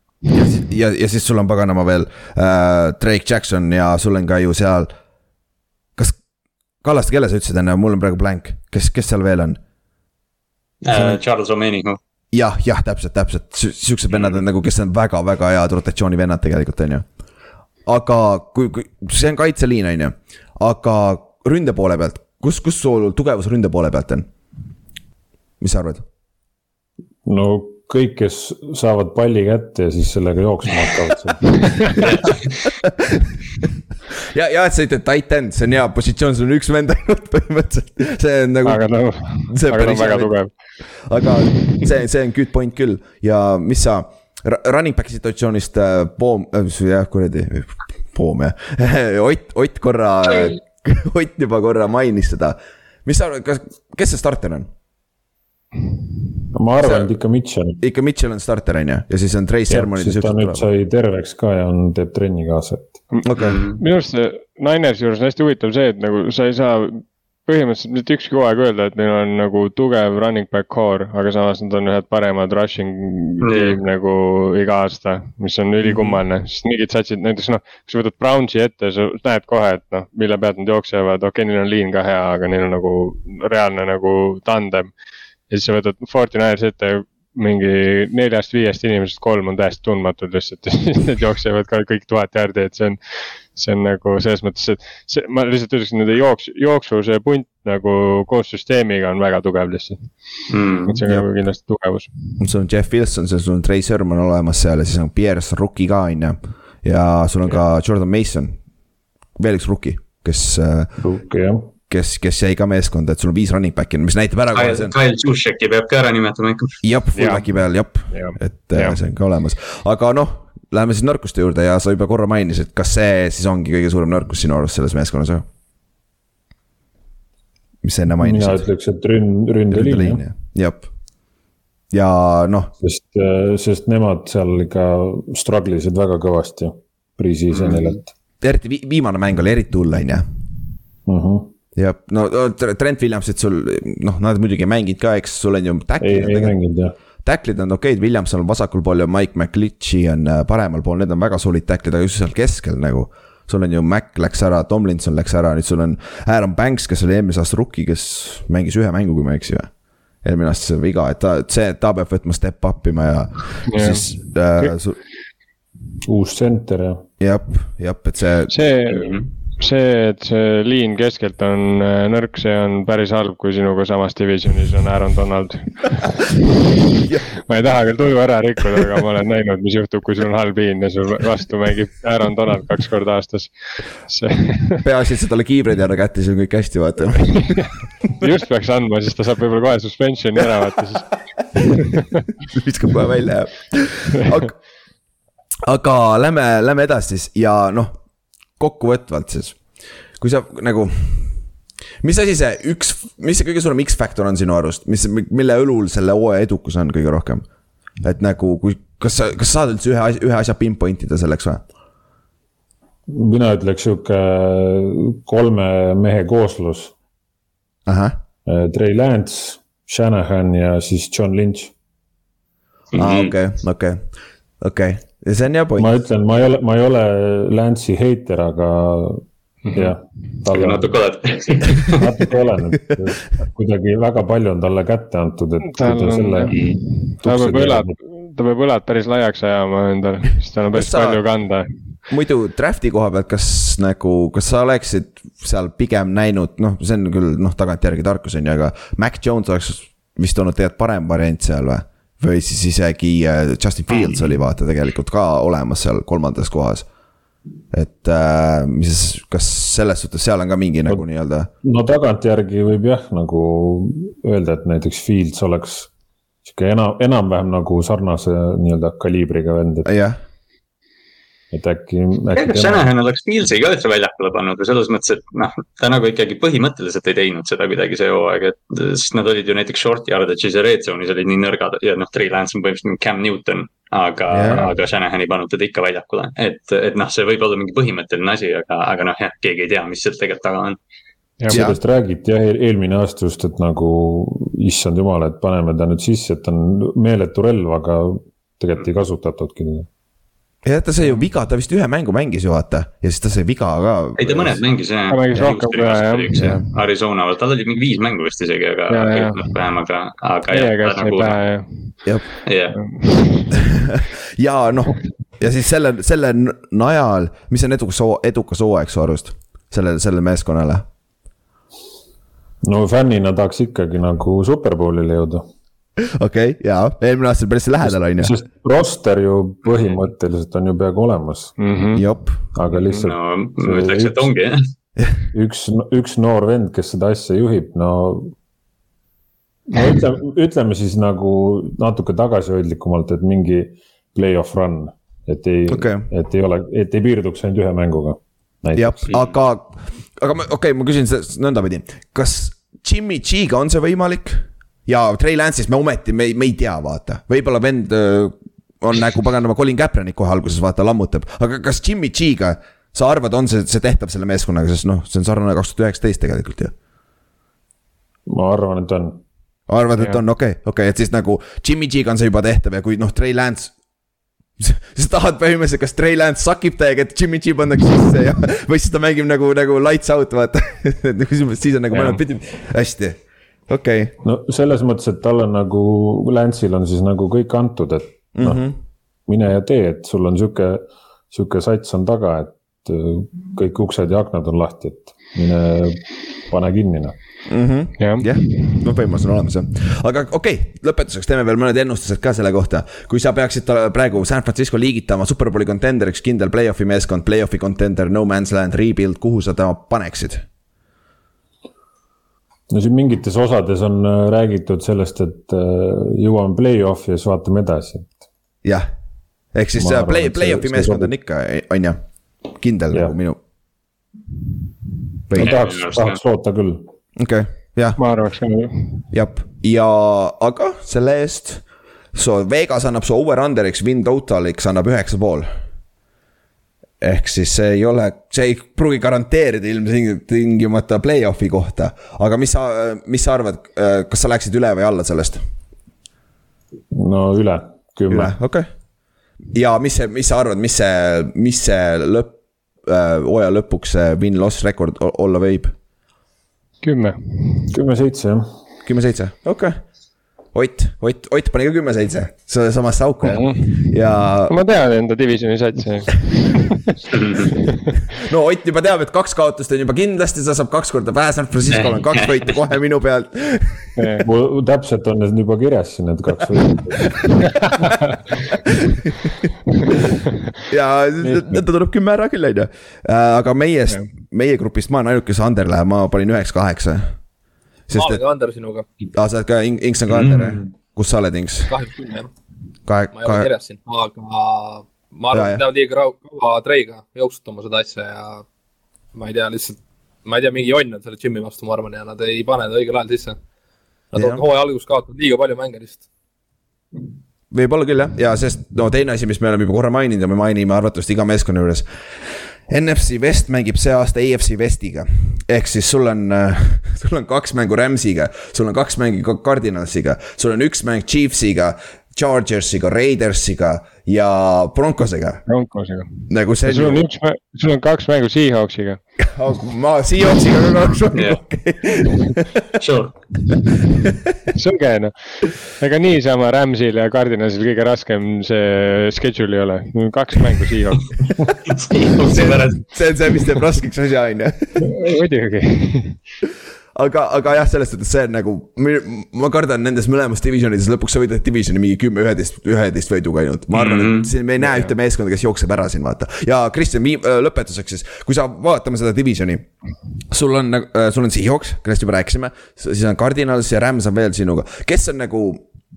ja, ja, ja siis sul on paganama veel äh, Drake Jackson ja sul on ka ju seal. kas, Kallaste, kelle sa ütlesid enne, mul on praegu blank, kes, kes seal veel on äh,? Charles Omenihu. jah, jah, täpselt, täpselt, siuksed vennad on nagu, kes on väga-väga head rotatsioonivennad tegelikult, on ju. aga kui, kui see on kaitseliin, on ju, aga ründe poole pealt, kus, kus sul tugevus ründe poole pealt on? mis sa arvad? no kõik, kes saavad palli kätte ja siis sellega jooksma hakkavad ja, ja et sa ütled tight end, see on hea positsioon, sul on üks vend ainult põhimõtteliselt, see on nagu. aga no, aga ta on väga tugev. aga see, see on good point küll ja mis sa running back'i situatsioonist äh, Poom äh,, jah kuradi, Poom jah Ott, Ott korra, Ott juba korra mainis seda. mis sa arvad, kas, kes see starter on? Ma arvan, et ikka Mitchell. ikka Mitchell on starter on ju, ja siis on Trey Sermon. sest ta nüüd sai terveks ka ja on, teeb trenni kaasa, et. Okay. minu arust see Ninersi juures on hästi huvitav see, et nagu sa ei saa põhimõtteliselt mitte ükski hooaeg öelda, et neil on nagu tugev running back core, aga samas nad on ühed paremad rushing tiim nagu iga aasta, mis on ülikummaline, sest mingid satsid, näiteks noh, kui sa võtad Brownsi ette, sa näed kohe, et noh, mille pealt nad jooksevad, okei okay,, neil on liin ka hea, aga neil on nagu reaalne nagu tandem ja siis sa võtad Fortinaires ette mingi neljast-viiest inimesest kolm on täiesti tundmatud lihtsalt ja siis need jooksevad ka kõik tuhat jaardi, et see on. see on nagu selles mõttes, et see, ma lihtsalt ütleksin, nende jooks, jooksu see punt nagu koos süsteemiga on väga tugev lihtsalt mm,. et see on ka kindlasti tugevus. sul on Jeff Wilson, sul on Trey Sermon olemas seal ja siis on Pierce on rookie ka on ju. ja sul on ka Jordan Mason, veel üks rookie, kes. Äh, rookie jah kes, kes jäi ka meeskonda, et sul on viis running back'i, mis näitab ära. Kyle, Kyle Juszczyki peab ka ära nimetama ikka. jep, fullback'i peal, jep, et ja. Äh, see on ka olemas, aga noh, läheme siis nõrkuste juurde ja sa juba korra mainisid, kas see siis ongi kõige suurem nõrkus sinu arust selles meeskonnas või? mis sa enne mainisid? mina ütleks, et ründ, ründeliin jah. jep, ja noh. sest, äh, sest nemad seal ikka struggle isid väga kõvasti pre-season'il, et. eriti viimane mäng oli eriti hull, on ju. Jah, no Trent Williamsit sul, noh, nad muidugi ei mänginud ka, eks sul on ju. ei, ei mänginud jah Tacklid on okeid, Williamson on vasakul pool ja Mike McLitchi on äh, paremal pool, need on väga solid tacklid, aga just seal keskel nagu. sul on ju Mac läks ära, Tomlinson läks ära, nüüd sul on Aaron Banks, kes oli eelmise aasta rookie, kes mängis ühe mängu, kui ma ei eksi või eelmine aasta see viga, et ta, see, ta peab võtma step up ima ja, ja. siis äh,. Uus center ja. jah, jah, et see. see see, et see liin keskelt on äh, nõrk, see on päris halb, kui sinuga samas divisionis on Aaron Donald. Ma ei taha küll tuju ära rikkuda, aga ma olen näinud, mis juhtub, kui sul on halb liin ja sul vastu mängib Aaron Donald kaks korda aastas. See... peaasi, et sa talle kiivreid ei anna kätte, siis on kõik hästi, vaata. Just peaks andma, siis ta saab võib-olla kohe suspension'i ära vaata siis viskab kohe välja jah. Aga lähme, lähme edasi siis ja noh kokkuvõtvalt siis, kui sa nagu mis asi see üks, mis see kõige suurem X-faktor on sinu arust, mis, mille õlul selle hooaja edukus on kõige rohkem? et nagu, kui, kas sa, kas saad üldse ühe asja, ühe asja pinpoint ida selleks või? mina ütleks sihuke kolme mehe kooslus. Äh, Trey Lance, Shanahan ja siis John Lynch. aa, okei, okei, okei ja see on hea point. ma ütlen, ma ei ole, ma ei ole Lance'i heiter, aga mhm. jah. aga natuke oled. natuke olen, et kuidagi väga palju on talle kätte antud, et. ta peab õlad, ta peab õlad päris laiaks ajama endale, sest tal on päris sa... palju kanda muidu draft'i koha pealt, kas nagu, kas sa oleksid seal pigem näinud, noh, see on küll noh, tagantjärgi tarkus on ju, aga Mac Jones oleks vist olnud tegelikult parem variant seal või? Või siis isegi äh, Justin Fields oli vaata tegelikult ka olemas seal kolmandas kohas. et äh, mis, kas selles suhtes seal on ka mingi no, nagu nii-öelda. no tagantjärgi võib jah nagu öelda, et näiteks Fields oleks sihuke enam, enam-vähem nagu sarnase nii-öelda kaliibriga vend, et. jah et äkki, äkki. kas Shanahan oleks Fieldsi ka üldse väljakule pannud või selles mõttes, et noh, ta nagu ikkagi põhimõtteliselt ei teinud seda kuidagi see hooaeg, et sest nad olid ju näiteks short yardage'is ja red zone'is olid nii nõrgad ja noh, Trey Lance on põhimõtteliselt Cam Newton. aga yeah., aga Shanahan ei pannud teda ikka väljakule, et, et noh, see võib olla mingi põhimõtteline asi, aga, aga noh, jah, keegi ei tea, mis seal tegelikult taga on ja sellest räägiti jah, eelmine aasta just, et nagu issand jumal, et paneme ta nüüd sisse, et ta on meeletu relv, aga tegelikult ei kasutatudki teda ja ta sai ju viga, ta vist ühe mängu mängis ju vaata ja siis ta sai viga ka. ei ta mõned mängis jah. ta mängis rohkem kui ühe jah. Arizona, tal oli mingi viis mängu vist isegi, aga vähem, aga, aga. meie käest sai pähe jah. jah. ja noh, ja siis selle, selle najal, mis on edukas, edukas hooaeg su arust sellele, sellele meeskonnale? no fännina tahaks ikkagi nagu superbowlile jõuda okei okay,, jaa, eelmine aasta oli päris lähedal, on ju. sest roster ju põhimõtteliselt on ju peaaegu olemas mm. -hmm. jop. aga lihtsalt. no ma ütleks, et ongi jah. üks, üks noor vend, kes seda asja juhib, no. no ütleme, ütleme siis nagu natuke tagasihoidlikumalt, et mingi play-off run. et ei okay., et ei ole, et ei piirduks ainult ühe mänguga. jah, aga, aga ma, okei okay,, ma küsin nõndapidi, kas Jimmy G-ga on see võimalik? Ja Trey Lance'ist me ometi, me ei, me ei tea, vaata, võib-olla vend on nagu paganama Colin Kaepernick kohe alguses vaata lammutab, aga kas Jimmy G-ga sa arvad, on see, see tehtav selle meeskonnaga, sest noh, see on sarnane kaks tuhat üheksateist tegelikult ju. ma arvan, et on. arvad, et on, okei okei et siis nagu Jimmy G-ga on see juba tehtav ja kui noh, Trey Lance sa tahad põhimõtteliselt, kas Trey Lance sakib täiega, et Jimmy G pannakse sisse ja, või siis ta mängib nagu, nagu lights out, vaata. Siis on nagu mõlemad pidi, hästi okei okay.. no selles mõttes, et tal on nagu, Lance'il on siis nagu kõik antud, et noh mm -hmm., mine ja tee, et sul on sihuke, sihuke sats on taga, et äh, kõik uksed ja aknad on lahti, et mine pane kinni noh mm -hmm.. jah yeah., no võimalus on olemas jah, aga okei okay,, lõpetuseks teeme veel mõned ennustused ka selle kohta. kui sa peaksid praegu San Francisco liigitama superbowli contenderiks, kindel play-off'i meeskond, play-off'i contender, no man's land, rebuild, kuhu sa ta paneksid? No siin mingites osades on äh, räägitud sellest, et äh, jõuame play-off'i ja siis vaatame edasi, et. jah, ehk siis arvan, play, play-off'i meeskond on ikka, on ju, kindel ja. nagu minu. no tahaks, tahaks loota küll. okei okay,, jah. ma arvaks ka nii. jah, ja aga selle eest, so Vegas annab su over-under'iks, win totaliks annab üheksa pool ehk siis see ei ole, see ei pruugi garanteerida ilmtingimata play-off'i kohta. aga mis sa, mis sa arvad, kas sa läksid üle või alla sellest? no üle, kümme. okei okay. ja mis see, mis sa arvad, mis see, mis see lõpp äh,, hooaja lõpuks see win-loss rekord olla võib? kümme. kümme-seitse jah. kümme-seitse, okei okay Ott, Ott, Ott pani ka kümme-seitse, samasse auku. Ja. ma tean enda divisioni satsi. No Ott juba teab, et kaks kaotust on juba kindlasti, ta saab kaks korda vähe, San Francisco'l on kaks võitu kohe minu pealt mul täpselt on need juba kirjas siin, need kaks võitu. Ja ta tuleb kümme ära küll, on ju. Äh, aga meiest, meie grupist ma olen ainuke, kes under läheb, ma panin üheks-kaheksa ma olen ka Ander sinuga. aa, sa oled ka, Inks on ka Ander mm., kus sa oled, Inks? kahjuks küll, jah. kahe, ma ei ole kirjas siin, aga ma arvan, et peavad liiga kaua treiga jooksutama seda asja ja ma ei tea, lihtsalt, ma ei tea, mingi jonn on selle Jimmy vastu, ma arvan, ja nad ei pane ta õigel ajal sisse. Nad on hooaja alguses kaotanud liiga palju mänge lihtsalt võib-olla küll jah, ja sest no teine asi, mis me oleme juba korra maininud ja me mainime arvatavasti iga meeskonna juures. NFC West mängib see aasta AFC Westiga. ehk siis sul on, sul on kaks mängu Rams'iga, sul on kaks mängu Cardinalsiga, sul on üks mäng Chiefsiga, Chargersiga, Raidersiga ja Broncosega. Broncosega. nagu see. sul on üks, sul on kaks mängu Seahawksiga ma ka kaks mängu, okei. Sure. sõge noh, ega niisama Ramsil ja Cardinalsil kõige raskem see schedule ei ole, kaks mängu Seahawks see on see, mis teeb raskeks asja, on ju. muidugi aga, aga jah, selles suhtes see on nagu, ma kardan nendes mõlemas divisionides lõpuks sa võidad divisioni mingi kümme, üheteist, üheteist võiduga ainult. ma arvan mm, -hmm. et siin me ei näe ühte meeskonda, kes jookseb ära siin vaata. ja Kristjan, lõpetuseks siis, kui sa vaatame seda divisioni. sul on, äh, sul on Seahawks, kellest juba rääkisime, siis on Cardinals ja Rams on veel sinuga, kes on nagu